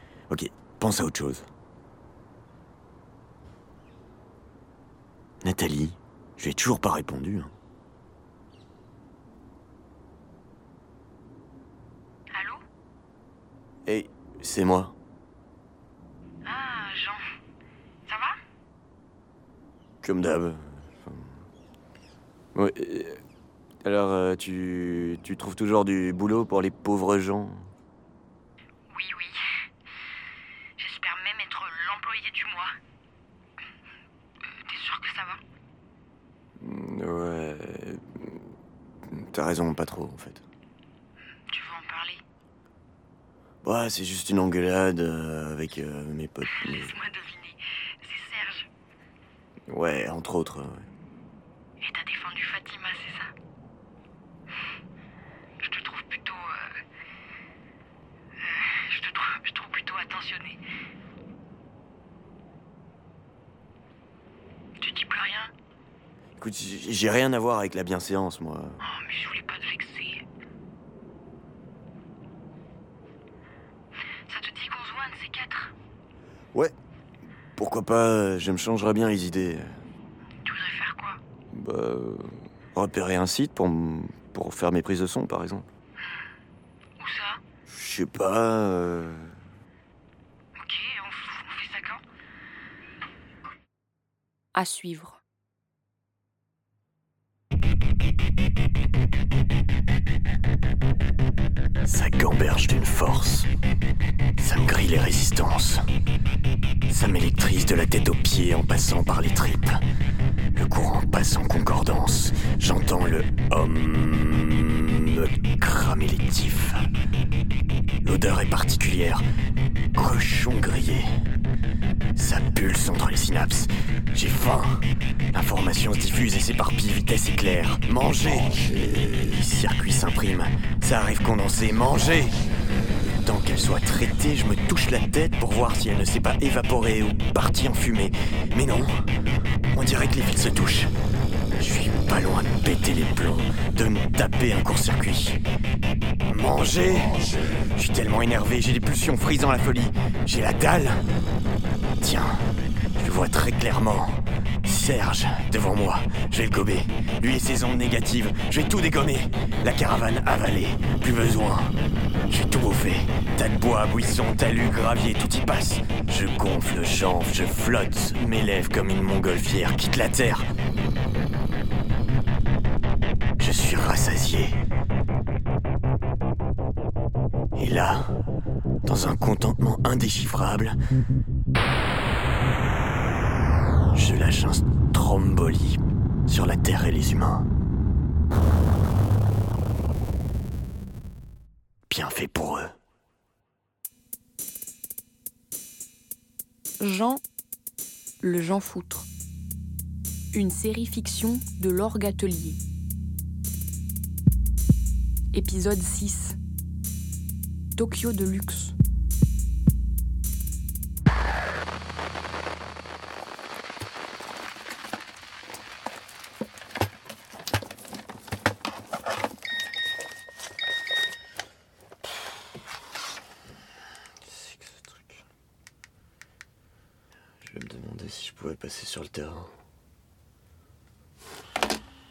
Ok, pense à autre chose. Nathalie, je lui ai toujours pas répondu. hein. Allô? Hey, c'est moi. Ah, Jean. Ça va Comme d'hab. Ouais, alors, euh, tu, tu trouves toujours du boulot pour les pauvres gens? Oui, oui. J'espère même être l'employé du mois. Euh, T'es sûr que ça va? Ouais. T'as raison, pas trop en fait. Tu veux en parler? Ouais, c'est juste une engueulade euh, avec euh, mes potes. Laisse-moi. Ouais, entre autres. ouais. Et t'as défendu Fatima, c'est ça? Je te trouve plutôt. euh, euh, je te trouve, je trouve plutôt attentionné. Tu dis plus rien? Écoute, j'ai rien à voir avec la bienséance, moi. Oh, mais je voulais pas te vexer. Ça te dit qu'on se voit un de ces quatre? Ouais. Pourquoi pas, euh, je me changerais bien les idées. Tu voudrais faire quoi? Bah. repérer un site pour, m- pour faire mes prises de son, par exemple. Où ça? Je sais pas. euh, Ok, on fait ça quand? À suivre. Ça gamberge d'une force. Ça me grille les résistances. Ça m'électrise de la tête aux pieds en passant par les tripes. Le courant passe en concordance. J'entends le homme me cramer les tifs. L'odeur est particulière. Cochon grillé. Ça pulse entre les synapses. J'ai faim. L'information se diffuse et s'éparpille vitesse éclair. Manger. Les circuits s'impriment. Ça arrive condensé. Manger. J'attends qu'elle soit traitée, je me touche la tête pour voir si elle ne s'est pas évaporée ou partie en fumée. Mais non, on dirait que les fils se touchent. Je suis pas loin de péter les plombs, de me taper un court-circuit. Manger Je suis tellement énervé, j'ai des pulsions frisant la folie. J'ai la dalle. Tiens, je vois très clairement. Serge, devant moi, je vais le gober. Lui et ses ondes négatives, je vais tout dégommer. La caravane avalée, plus besoin. Je vais tout bouffer. Tas de bois, buissons, talus, gravier, tout y passe. Je gonfle, j'enfle, je flotte, m'élève comme une montgolfière, quitte la terre. Je suis rassasié. Et là, dans un contentement indéchiffrable, je lâche un stromboli sur la Terre et les humains. Bien fait pour eux. Jean, le Jean Foutre. Une série fiction de l'Orgue Atelier. Épisode 6. Tokyo de luxe. Je vais me demander si je pouvais passer sur le terrain.